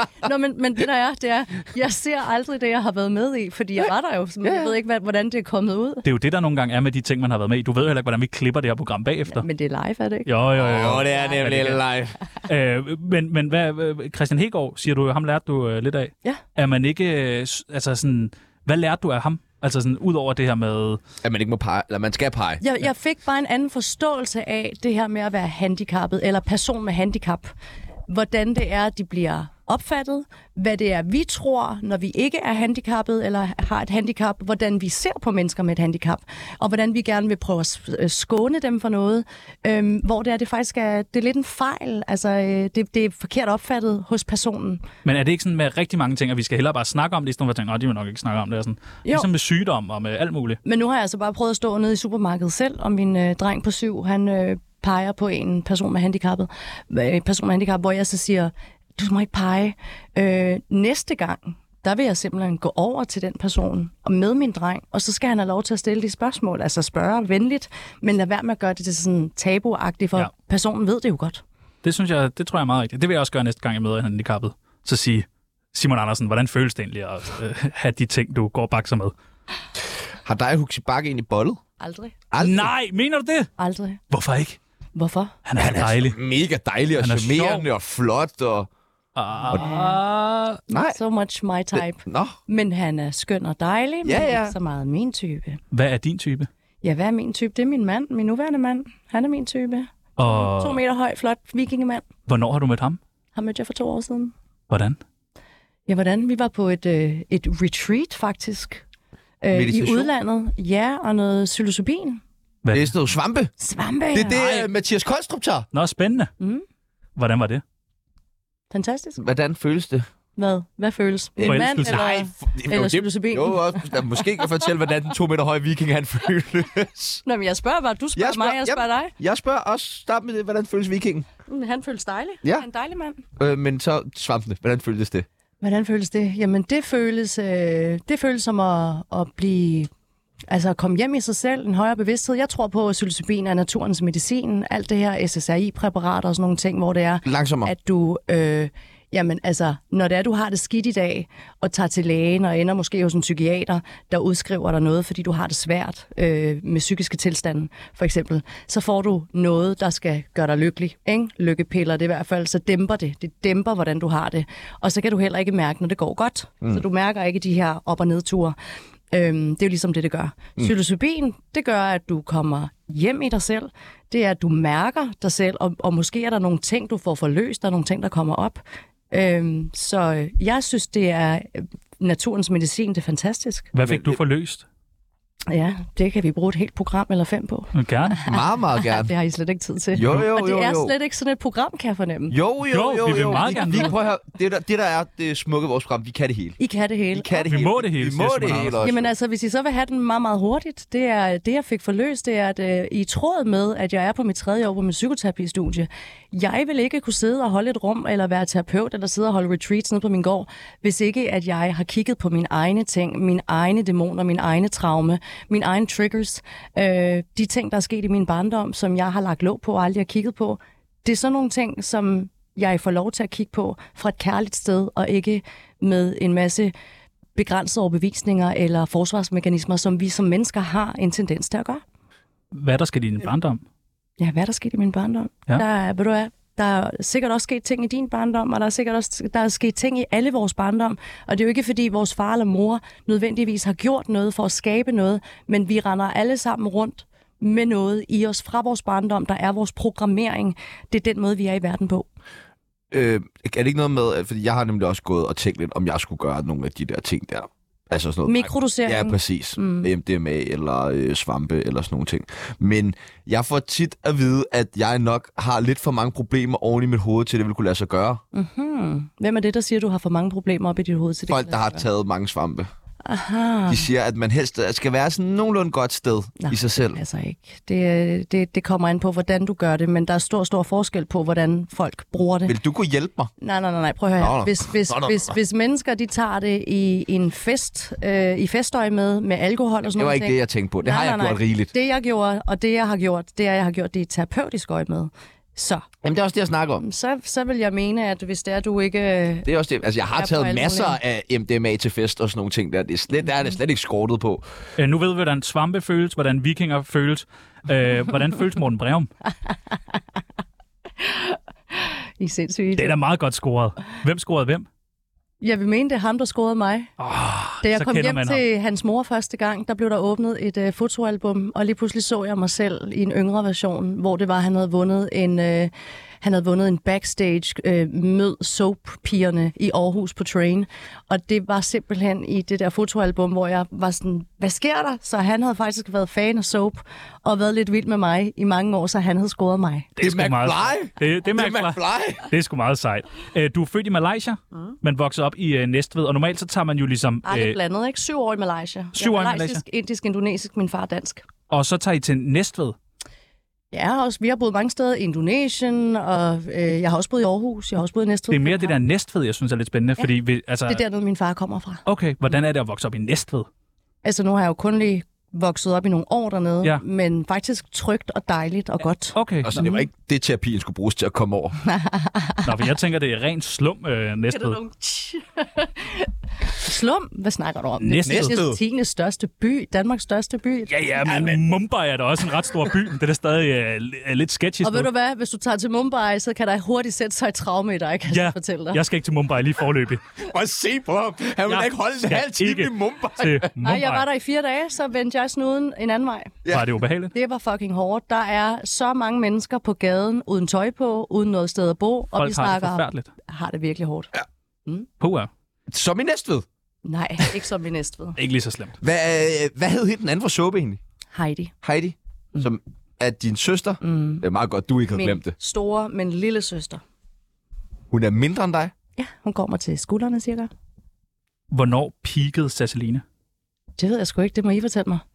Nå, men, men det der er, det er, jeg ser aldrig det, jeg har været med i, fordi jeg var der jo. Så jeg ved ikke, hvad- hvordan det er kommet ud. Det er jo det, der nogle gange er med de ting, man har været med i. Du ved jo heller ikke, hvordan vi klipper det her program bagefter. Men det er live, er det ikke? Jo, jo, jo. jo. Åh, det er nemlig live. Øh, men men hvad, øh, Christian Hegård, siger du, ham lærte du øh, lidt af. Ja. Er man ikke... Øh, s- altså sådan, hvad lærte du af ham? Altså sådan, ud over det her med... At man ikke må pege, eller man skal pege. Jeg, jeg fik bare en anden forståelse af det her med at være handicappet, eller person med handicap. Hvordan det er, de bliver opfattet, hvad det er, vi tror, når vi ikke er handicappet eller har et handicap, hvordan vi ser på mennesker med et handicap, og hvordan vi gerne vil prøve at s- øh, skåne dem for noget, øhm, hvor det er, det faktisk er, det er lidt en fejl, altså øh, det, det er forkert opfattet hos personen. Men er det ikke sådan med rigtig mange ting, at vi skal hellere bare snakke om det, i stedet for at tænke, at de vil nok ikke snakke om det? Og sådan. Ligesom med sygdom og med alt muligt. Men nu har jeg altså bare prøvet at stå nede i supermarkedet selv, og min øh, dreng på syv, han øh, peger på en person med handicappet, øh, person med handicap, hvor jeg så siger, du må ikke pege. Øh, næste gang, der vil jeg simpelthen gå over til den person og med min dreng, og så skal han have lov til at stille de spørgsmål, altså spørge venligt, men lad være med at gøre det til sådan tabuagtigt, for Ja. ja. personen ved det jo godt. Det synes jeg, det tror jeg er meget rigtigt. Det vil jeg også gøre næste gang, jeg møder en handicappet. Så sige, Simon Andersen, hvordan føles det egentlig at øh, have de ting, du går og bakser med? Har dig og Huxi Bakke egentlig bollet? Altså, Aldrig. Aldrig. Nej, mener du det? Aldrig. Hvorfor ikke? Hvorfor? Han er, han er dejlig. Mega dejlig og Han er charmerende og flot og... Ah, Nej. So much my type. Nå, Men han er skøn og dejlig, men Ja, ja. ikke så meget min type. hvad er din type? Ja, hvad er min type? Det er min mand, min nuværende mand. Han er min type. Og To meter høj, flot vikingemand. hvornår har du mødt ham? Ham mødte jeg for to år siden. Hvordan? Ja, hvordan? Vi var på et, øh, et retreat, faktisk. Øh, I Meditation? udlandet. Ja, og noget psilocybin. Hvad? det er sådan noget svampe. Svampe. Det er det, øh, Mathias Koldstrup tager. Nå, spændende. Mm. Hvordan var det? øh- Fantastisk. Hvordan føles det? Hvad? Hvad føles? En mand Forelskelse. eller... Nej, f- eller jo, det, psilocybin. jo, også, der måske kan fortælle, hvordan den to meter høje viking, han føles. Nå, men jeg spørger bare. Du spørger, Jeg spørger- mig, jeg spørger dig. Jeg spørger også, start med det, hvordan føles vikingen? Mm, Han føles dejlig. Ja. Han er en dejlig mand. Øh, men så svampene, hvordan føltes det? Hvordan føles det? Jamen, det føles, øh, det føles som at, at blive... Altså at komme hjem i sig selv, en højere bevidsthed. Jeg tror på, at psilocybin er naturens medicin. Alt det her SSRI-præparater og sådan nogle ting, hvor det er, Langsommere. at du... Øh, jamen altså, når det er, du har det skidt i dag, og tager til lægen og ender måske hos en psykiater, der udskriver dig noget, fordi du har det svært øh, med psykiske tilstande, for eksempel, så får du noget, der skal gøre dig lykkelig. Ikke? Lykkepiller, det er i hvert fald, så dæmper det. Det dæmper, hvordan du har det. Og så kan du heller ikke mærke, når det går godt. Mm. Så du mærker ikke de her op- og nedture. Øhm, det er jo ligesom det, det gør. Mm. Psilocybin, det gør, at du kommer hjem i dig selv. Det er, at du mærker dig selv, og, og måske er der nogle ting, du får forløst, der er nogle ting, der kommer op. Øhm, så øh, jeg synes, det er øh, naturens medicin, det er fantastisk. Hvad fik du forløst? Ja, det kan vi bruge et helt program eller fem på. Vil du Gerne. Meget, meget gerne. Det har I slet ikke tid til. Jo, jo, Og det jo, er jo. slet ikke sådan et program, kan jeg fornemme. Jo, jo, Jo, jo, vi vil jo. meget gerne vi, vide. prøv at høre, det der, det der er det smukke ved vores program, vi kan det hele. I kan det hele. Vi kan det Vi hele. må det hele, Vi siger må det hele Simon Andersen. også. Jamen altså, hvis I så vil have den meget, meget hurtigt, det er det, jeg fik forløst, det er, at øh, I er i tråd med, at jeg er på mit tredje år på min psykoterapistudie. Jeg vil ikke kunne sidde og holde et rum, eller være terapeut, eller sidde og holde retreats nede på min gård, hvis ikke at jeg har kigget på mine egne ting, mine egne dæmoner, mine egne traume, mine egne triggers, øh, de ting, der er sket i min barndom, som jeg har lagt låg på og aldrig har kigget på. Det er sådan nogle ting, som jeg får lov til at kigge på fra et kærligt sted, og ikke med en masse begrænsede overbevisninger eller forsvarsmekanismer, som vi som mennesker har en tendens til at gøre. Hvad der skal i din barndom? Ja, hvad er der sket i min barndom? Ja. Ja. Der, er- ved du hvad, der er sikkert også sket ting i din barndom, og der er sikkert også der er sket ting i alle vores barndom. Og det er jo ikke, fordi vores far eller mor nødvendigvis har gjort noget for at skabe noget, men vi render alle sammen rundt med noget i os fra vores barndom, der er vores programmering. Det er den måde, vi er i verden på. øh, er det ikke noget med, at- fordi jeg har nemlig også gået og tænkt lidt, om jeg skulle gøre nogle af de der ting der. Altså sådan noget. Mikrodosering. Ja, præcis. Mm. MDMA eller øh, svampe eller sådan nogle ting. Men jeg får tit at vide, at jeg nok har lidt for mange problemer oven i mit hoved til, at det vil kunne lade sig gøre. Hmm. Hvem er det, der siger, at du har for mange problemer op i dit hoved? Til det Folk, kan der har lade sig taget mange svampe. gøre? Aha. De siger, at man helst skal være sådan nogenlunde godt sted Nej, i sig selv. Altså ikke. Det, det, det kommer an på, hvordan du gør det, men der er stor, stor forskel på, hvordan folk bruger det. Vil du kunne hjælpe mig? Nej, nej, nej, nej. prøv at høre Nå, her. nå. Hvis, hvis, Nå, nå, nå, hvis, nå. hvis mennesker, de tager det i en fest, øh, i festøje med, med alkohol og Det sådan var noget. ikke det, jeg tænkte på. Det har jeg gjort rigeligt. Det, jeg gjorde, og det, jeg har gjort, det er, jeg har gjort det i terapeutisk øje med. Så, Jamen, det er også det, jeg snakker om. så, så vil jeg mene, at hvis det er, du ikke... øh, Det er også det. Altså, jeg har Jeg er på taget alle masser mulige. af MDMA til fest og sådan nogle ting der. Det er slet, der er det slet ikke skortet på. Øh, nu ved vi, hvordan svampe føles, hvordan vikinger føles. Øh, hvordan føles Morten Breum? I er sindssyge. Det er da meget godt scoret. Hvem scorede hvem? Jeg vil mene, det er ham, der scorede mig. Oh, da jeg Ah, så kom kender hjem man til hans mor første gang, der blev der åbnet et øh, fotoalbum, og lige pludselig så jeg mig selv i en yngre version, hvor det var, at han havde vundet en... Øh, han havde vundet en backstage øh, mød soap-pigerne i Aarhus på Train. Og det var simpelthen i det der fotoalbum, hvor jeg var sådan, hvad sker der? Så han havde faktisk været fan af soap og været lidt vild med mig i mange år, så han havde scoret mig. Det er sgu meget- McFly. Det, det, er Det McFly. er McFly. Det er sgu meget sejt. Øh, du er født i Malaysia, mm. men vokset op i øh, Næstved, og normalt så tager man jo ligesom... Ej, Ah, det er blandet, ikke? Syv år i Malaysia. Syv Jeg er år i malaysisk, indisk, indonesisk, min far er dansk. og så tager I til Næstved. Ja, også, vi har boet mange steder i Indonesien, og øh, jeg har også boet i Aarhus, jeg har også boet i Næstved. Det er mere det der Næstved, jeg synes er lidt spændende, ja. fordi... Vi, altså, Det er dernede, min far kommer fra. Okay, hvordan er det at vokse op i Næstved? Altså, nu har jeg jo kun lige vokset op i nogle år dernede, Ja. ja. men faktisk trygt og dejligt og godt. Okay, Og så det var ikke det, terapien skulle bruges til at komme over. Nå, for jeg tænker, det er rent slum øh, Næstved. Slum? Hvad snakker du om? Det er Næstved. Næstved. 10. største by, Danmarks største by. Ja, ja, men, ja, men... Mumbai er da også en ret stor by, men det er da stadig øh, li- er lidt sketchy. Og ved sted. du hvad, hvis du tager til Mumbai, så kan der hurtigt sætte sig et traume i dig, kan Ja, jeg fortælle dig. jeg skal ikke til Mumbai lige forløbig. Prøv at se på ham. Han vil Jeg da ikke holde en skal halv time ikke i Mumbai. Til Mumbai. Nej, jeg var der i fire dage, så vendte jeg snuden en anden vej. Var det ubehageligt? Det var fucking hårdt. Der er så mange mennesker på gaden, uden tøj på, uden noget sted at bo, og Folk vi har det snakker forfærdeligt. har det virkelig hårdt. Ja. Puh, ja. Som i Næstved. Nej, ikke som i Næstved. Ikke lige så slemt. Hvad, øh, hvad hed hende den anden fra Sobe egentlig? Heidi. Heidi, mm. som er din søster. Mm. Det er meget godt, du ikke har Min glemt det. store, men lille søster. Hun er mindre end dig. Ja, hun kommer til skuldrene cirka. Hvornår peakede Sasseline? Det ved jeg sgu ikke, det må I fortælle mig.